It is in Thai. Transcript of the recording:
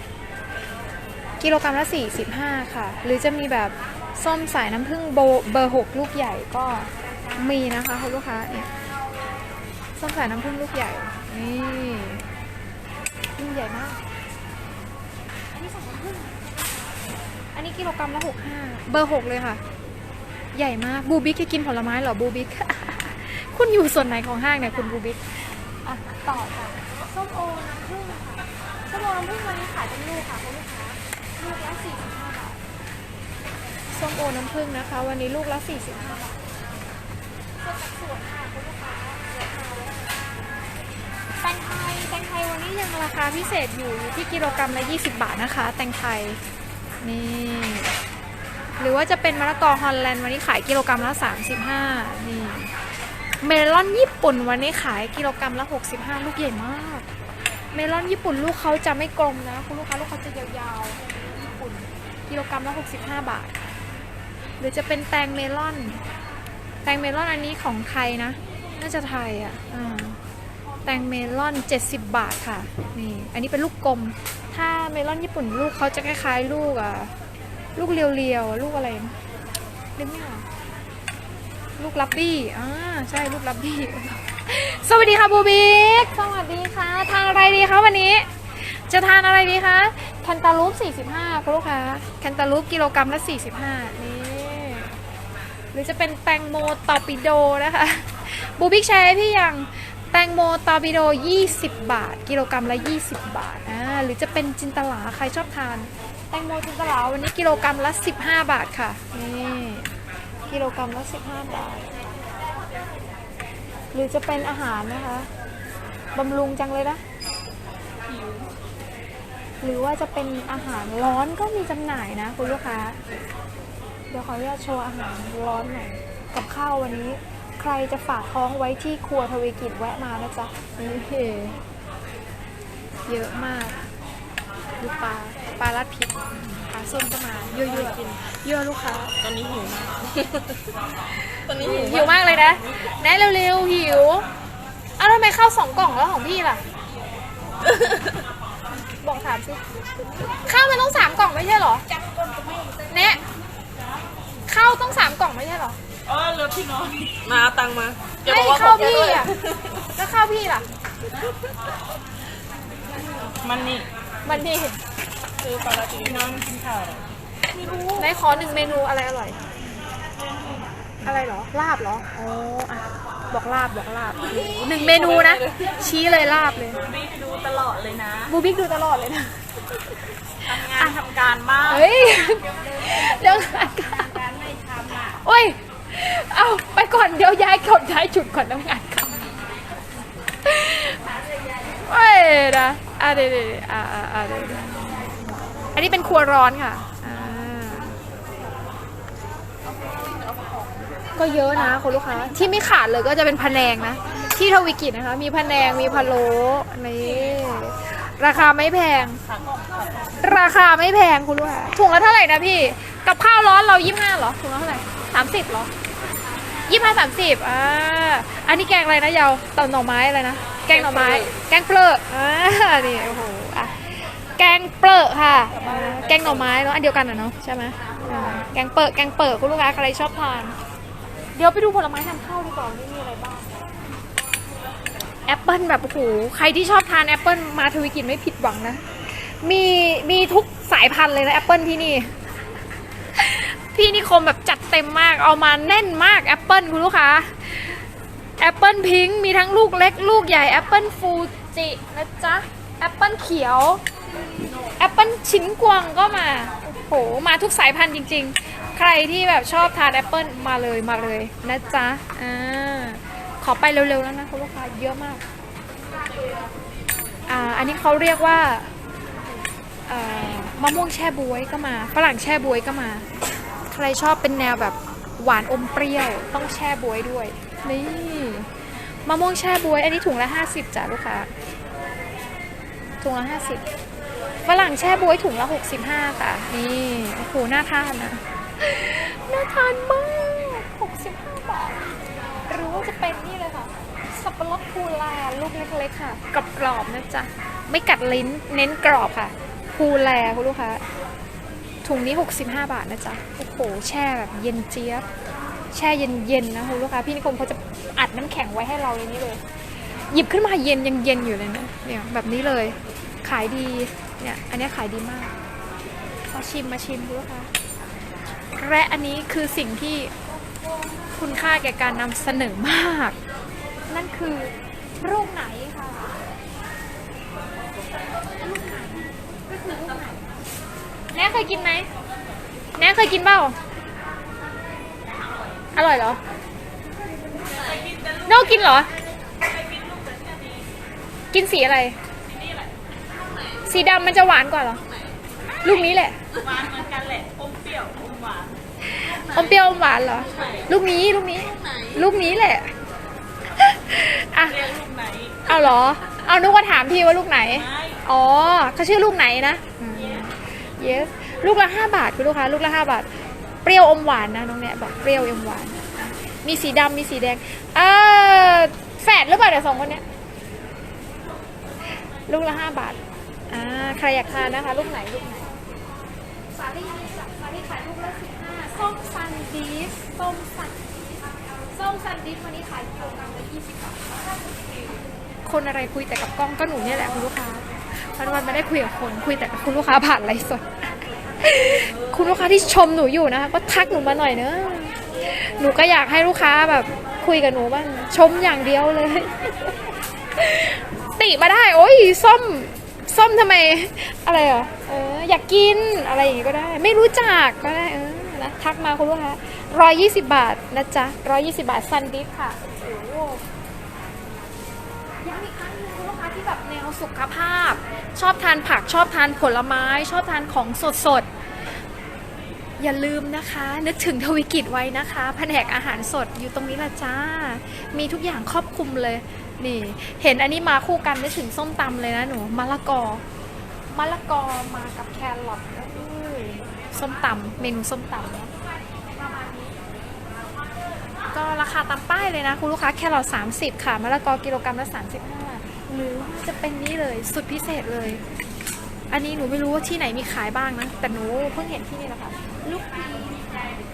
กิโลกรัมละ 45 ค่ะ หรือจะมีแบบส้มสายน้ำผึ้งโบเบอร์6ลูกใหญ่ก็มีนะคะคุณลูกค้าเนี่ย ส้มสายน้ำผึ้งลูกใหญ่ นี่ลูกใหญ่มาก อันนี้สายน้ำผึ้งอันนี้กิโลกรัมละ65เบอร์6เลยค่ะ ใหญ่มาก บูบิ๊กจะกินผลไม้เหรอ บูบิ๊ก คุณอยู่ส่วนไหนของห้างเนี่ยคุณบูบิ๊กอะต่อค่ะ ส้มโอน้ำผึ้งค่ะ ส้มโอน้ำผึ้งวันนี้ขายเป็นลูกค่ะคุณลูกค้า ลูกละ45บาท ส้มโอน้ำผึ้งนะคะ วันนี้ลูกละ45บาทสดจากสวนค่ะคุณลูก แตงไทยแตงไทยวันนี้ยังราคาพิเศษอยู่อยู่ที่กิโลกรัมละ 20 บาทนะคะ แตงไทย นี่ หรือว่าจะเป็นมะละกอฮอลแลนด์วันนี้ขายกิโลกรัมละ 35 นี่ เมลอนญี่ปุ่นวันนี้ขายกิโลกรัมละ 65 ลูกใหญ่มาก เมลอนญี่ปุ่นลูกเขาจะไม่กลมนะ คุณลูกค้าลูกเขาจะยาวๆญี่ปุ่น กิโลกรัมละ 65 บาท หรือจะเป็นแตงเมลอน แตงเมลอนอันนี้ของไทยนะ น่าจะไทยอะอ่า แตงเมลอน 70 บาทค่ะ นี่ อันนี้เป็นลูกกลม ถ้าเมลอนญี่ปุ่นลูกเขาจะคล้ายๆ ลูกอะ ลูกเรียวๆอะลูกอะไรนะนึกไม่ออกลูกลับบี้อ่าใช่ ลูกลับบี้ สวัสดีค่ะบูบิ๊ก สวัสดีค่ะ ทานอะไรดีคะวันนี้ จะทานอะไรดีคะ แคนตาลูป 45คุณลูกค้าแคนตาลูปกิโลกรัมละ 45 นี่ หรือจะเป็นแตงโมตอร์ปิโดนะคะ บูบิ๊กใช้ให้พี่ยังแตงโมตอร์ปิโด 20 บาท กิโลกรัมละ 20 บาทอ่าหรือจะเป็นจินตลาใครชอบทาน แตงโมจินตลาวันนี้กิโลกรัมละ 15 บาทค่ะนี่กิโลกรัมละ 15 บาท หรือจะเป็นอาหารนะคะบำรุงจังเลยนะ หรือว่าจะเป็นอาหารร้อนก็มีจำหน่ายนะคุณลูกค้า เดี๋ยวขออนุญาตโชว์อาหารร้อนหน่อยกับข้าววันนี้ ใครจะฝากท้องไว้ที่ครัวทวีกิจแวะมานะจ๊ะนี่เยอะมาก ดูปลา ปลาลัดพริก ปลาส้มก็มา เยอะๆกินเยอะลูกค้า ตอนนี้หิวมาก ตอนนี้หิวหิวมากเลยนะแนะเร็วๆ หิว อ้าวทำไมข้าวสองกล่องแล้วของพี่ล่ะ บอกถามสิ ข้าวมันต้องสามกล่องไม่ใช่เหรอแนะข้าวต้องสามกล่องไม่ใช่เหรอ เออเหลือพี่น้องมาเอาตังค์มาอย่าไม่บอกว่าข้าวของแกพี่ด้วยอะแล้วข้าวพี่ล่ะ มันนี่มันนี่คือปลาลาติพี่น้องกินข้าวเหรอไหนขอหนึ่งเมนูอะไรอร่อย อะไรเหรอ ลาบเหรอโอ้อะบอกลาบบอกลาบหนึ่งเมนูนะ ชี้เลยลาบเลยนี่ดูตลอดเลยนะบูบิ๊กดูตลอดเลยนะ ทำงานทำการมากเฮ้ยเรื่องงานการไม่ทำอะโอ้ย เอาไปก่อนเดี๋ยวย้ายกดย้ายจุดก่อนน้ำงานเขาเฮ้ยนะอะเดี๋ยวเดี๋ยวอะอะอะเดี๋ยวเดี๋ยวอันนี้เป็นครัวร้อนค่ะอ่าก็เยอะนะคุณลูกค้า ที่ไม่ขาดเลยก็จะเป็นพะแนงนะ ที่ทวิกิจนะคะ มีพะแนงมีพะโล้นี่ราคาไม่แพง ราคาไม่แพงคุณลูกค้าถุงละเท่าไหร่นะพี่ กับข้าวร้อนเรายี่ห้าเหรอถุงละเท่าไหร่สามสิบเหรอ ยี่ห้าสามสิบอ่า อันนี้แกงอะไรนะเยาวเต่าหน่อไม้อะไรนะ แกงหน่อไม้ แกงเปลือกอ่า นี่โอ้โหอะแกงเปลือกค่ะอ่าแกงหน่อไม้เนาะ อันเดียวกันอะเนาะใช่ไหมอ่าแกงเปลือกแกงเปลือกคุณลูกค้าใครชอบทาน เดี๋ยวไปดูผลไม้นำเข้าดีกว่านี่มีอะไรบ้าง แอปเปิลแบบโอ้โห ใครที่ชอบทานแอปเปิลมาทวีกินไม่ผิดหวังนะ มีมีทุกสายพันธุ์เลยนะแอปเปิลที่นี่ พี่นิคมแบบจัดเต็มมากเอามาแน่นมากแอปเปิลคุณลูกค้าแอปเปิลพิงมีทั้งลูกเล็กลูกใหญ่แอปเปิลฟูจินะจ๊ะแอปเปิลเขียวแอปเปิลชิ้นกวางก็มาโอ้โหมาทุกสายพันธุ์จริง ๆ ใครที่แบบชอบทานแอปเปิลมาเลยมาเลยนะจ๊ะอ่าขอไปเร็วๆแล้วนะคุณลูกค้าเยอะมากอ่าอันนี้เขาเรียกว่ามะม่วงแช่บวยก็มาฝรั่งแช่บวยก็มา ใครชอบเป็นแนวแบบหวานอมเปรี้ยว ต้องแช่บวยด้วย นี่มะม่วงแช่บวย อันนี้ถุงละ 50จ้ะลูกค้าถุงละ 50ฝรั่งแช่บวยถุงละ 65 ค่ะ นี่โอ้โหน่าทานนะน่าทานมาก 65 บาท หรือว่าจะเป็นนี่เลยค่ะ สับปะรดพูลาลูกเล็กๆค่ะกรอบๆนะจ๊ะ ไม่กัดลิ้นเน้นกรอบค่ะพูแลคุณลูกค้าถุงนี้ 65 บาทนะจ๊ะ โหแช่แบบเย็นเจี๊ยบ แช่เย็นๆนะคุณลูกค้าพี่นิคมเขาจะอัดน้ำแข็งไว้ให้เราอย่างนี้เลย หยิบขึ้นมาเย็นยังเย็นอยู่เลยนะเนี่ยแบบนี้เลย ขายดีเนี่ยอันนี้ขายดีมากมาชิมมาชิมคุณลูกค้าและอันนี้คือสิ่งที่คุณค่าแก่การนำเสนอมาก นั่นคือลูกไหนค่ะลูกไหนก็คือลูกไหนแน่เคยกินไหม แน่เคยกินเปล่า อร่อยเหรอ โน่กินเหรอ กินสีอะไร สีดำมันจะหวานกว่าเหรอ ลูกนี้แหละ หวานเหมือนกันแหละ อมเปรี้ยว อมหวาน อมเปรี้ยวอมหวานเหรอ ลูกนี้ ลูกนี้ ลูกนี้แหละ อะ เรียกลูกไหน เอาเหรอ เอานึกว่าถามพี่ว่าลูกไหนไม่อ๋อเขาชื่อลูกไหนนะ yes ลูกละห้าบาทคุณลูกค้าลูกละห้าบาท เปรี้ยวอมหวานนะน้องเนี่ยบอกเปรี้ยวอมหวาน มีสีดำมีสีแดงเออแฝดหรือเปล่าเดี๋ยวสองคนเนี้ยลูกละห้าบาทอ่าใครอยากทานนะคะ ลูกไหนลูกไหนสาลี่จ้ะสาลี่ขายลูกละสิบห้าส้มซันดีฟส้มซันดีฟส้มซันดีฟวันนี้ขายกิโลกรัมละยี่สิบบาทคนอะไรคุยแต่กับกล้องก็หนูเนี่ยแหละคุณลูกค้าวันวันไม่ได้คุยกับคนคุยแต่กับคุณลูกค้าผ่านไลฟ์สด คุณลูกค้าที่ชมหนูอยู่นะคะก็ทักหนูมาหน่อยเนอะหนูก็อยากให้ลูกค้าแบบคุยกับหนูบ้างชมอย่างเดียวเลย ติมาได้ โอ้ยส้มส้มทำไม อะไรอะเอออยากกินอะไรอย่างงี้ก็ได้ ไม่รู้จักก็ได้เออนะทักมาคุณลูกค้าร้อยยี่สิบบาทนะจ๊ะร้อยยี่สิบาทซันดิฟค่ะโอ้โหย้ำอีกครั้งนึงคุณลูกค้าที่แบบแนวสุขภาพ ชอบทานผักชอบทานผลไม้ ชอบทานของสดสดๆ อย่าลืมนะคะ นึกถึงทวิกิจไว้นะคะแผนกอาหารสดอยู่ตรงนี้ละจ้า มีทุกอย่างครอบคลุมเลย นี่ เห็นอันนี้มาคู่กันนึกถึงส้มตำเลยนะหนูมะละกอมะละกอมากับแครอทเอ้ยส้มตำเมนูส้มตำก็ราคาตามป้ายเลยนะ คุณลูกค้าแครอท30 ค่ะมะละกอกิโลกรัมละ35หรือจะเป็นนี้เลยสุดพิเศษเลย อันนี้หนูไม่รู้ว่าที่ไหนมีขายบ้างนะ แต่หนูเพิ่งเห็นที่นี่แหละค่ะ ลูกพีช